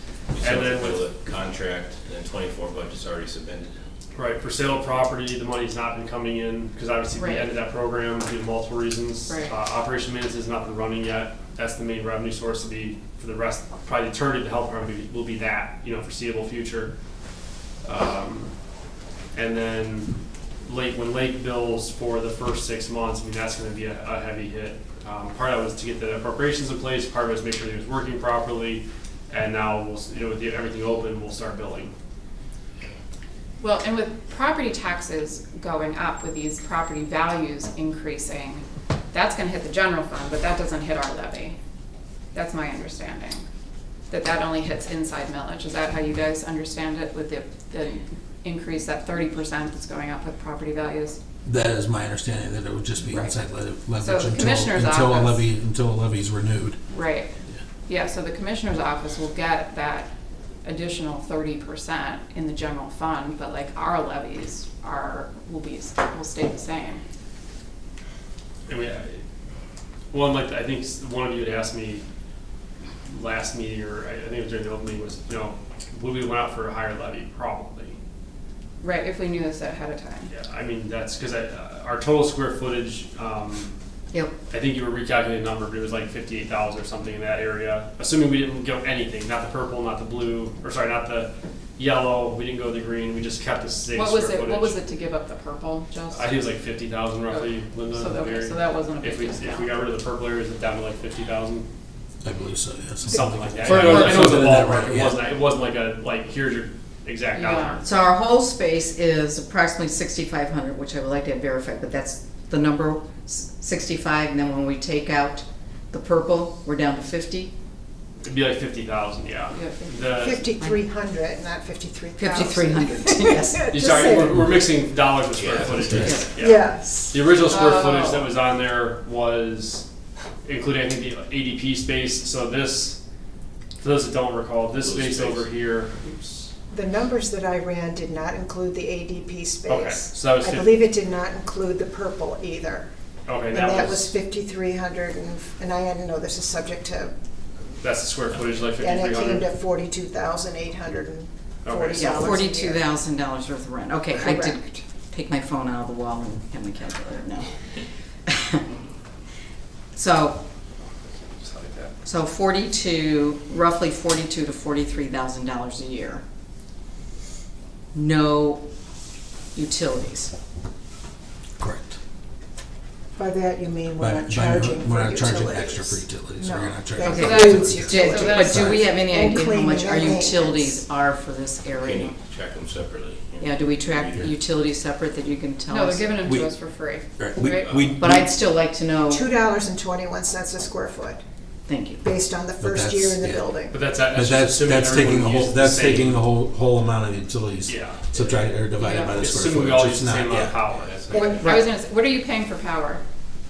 So And then fulfill with, the Contract and twenty-four budget's already submitted. right, for sale of property, the money's not been coming in, because obviously we Right. ended that program due to multiple reasons. Right. Uh, Operation Maintenance has not been running yet, that's the main revenue source to be, for the rest, probably the turn of the health department will be that, you know, foreseeable future. Um, And then Lake, when Lake bills for the first six months, I mean, that's gonna be a, a heavy hit. Um, part of that was to get the appropriations in place, part of it was make sure that it was working properly, and now we'll, s- you know, with the- everything open, we'll start billing. Well, and with property taxes going up, with these property values increasing, that's gonna hit the general fund, but that doesn't hit our levy. That's my understanding, that that only hits inside millage. Is that how you guys understand it with the, the increase, that thirty percent that's going up with property values? That is my understanding, that it would just be Right. inside le- So leverage the until, commissioner's until a office- levy, until a levy's renewed. Right. Yeah, so the commissioner's office will get that additional thirty percent in the general fund, but like our levies are, will be, will stay the same. I mean, I- one, like, I think s- one of you had asked me last meeting, or I I think it was during the open meeting, was, you know, would we went out for a higher levy? Probably. Right, if we knew this ahead of time. Yeah, I mean, that's, cause I, uh, our total square footage, um, Yep. I think you were recalculating the number, but it was like fifty-eight thousand or something in that area. Assuming we didn't go anything, not the purple, not the blue, or sorry, not the yellow. We didn't go the green. We just kept the same What square was it, footage. what was it to give up the purple, just? I think it was like fifty thousand roughly. Linda, So, okay, Mary. so that wasn't a big if we if we discount. got rid of the purple areas, it down to like fifty thousand, I believe so, yes. something like that. For- I know it was- I know it was a something in that ballpark. range, It yeah. wasn't. It wasn't like a like here's your exact Yeah. dollar. So our whole space is approximately sixty-five hundred, which I would like to have verified, but that's the number, s- sixty-five, and then when we take out the purple, we're down to fifty? It'd be like fifty thousand. Yeah. Yeah, 50. The- 5,300, not 53,000. Fifty-three hundred, yes. you- Just sorry, saying. we're, we're mixing dollars with square Yeah. footage. Yeah. Yes. The original square Oh. footage that was on there was including, I think, the ADP space, so this, for those that don't recall, this Blue space space. over here, oops, The numbers that I ran did not include the ADP space. Okay, so that was I fif- believe it did not include the purple either. okay, And that that was, was 5,300, and and I didn't know this is subject to, that's the square footage, like and fifty-three it came to hundred. 42,840 Okay, so- Yeah, dollars a forty-two year. thousand dollars worth of rent, okay, I did Correct. take my phone out of the wall and have my calculator now. So, so forty-two, roughly forty-two to forty-three thousand dollars a year. No utilities. Correct. By that, you mean By- we're by- not charging for utilities. We're not charging extra for utilities, No, we're not that charging. Okay. for utilities. includes Do- So do- that's- But do we have any idea And how much cleaning our and maintenance. utilities are for this Can area? you track them separately? Yeah, do we track Yeah. utilities separate that you can tell No, us? they're giving them We- to us for free. Right, we- Right. we- But I'd still like to know, $2.21 a square foot, thank you. based on the first year that's- in the yeah. building. But that's, that's But just that's, assuming that's taking the everyone whole, uses the that's taking same, the whole, whole amount of utilities. Yeah. Subtracted or divided by the It's square assuming we all footage, use it's the same not, amount of yeah. power. That's What- not- I was gonna say, what are you paying for power?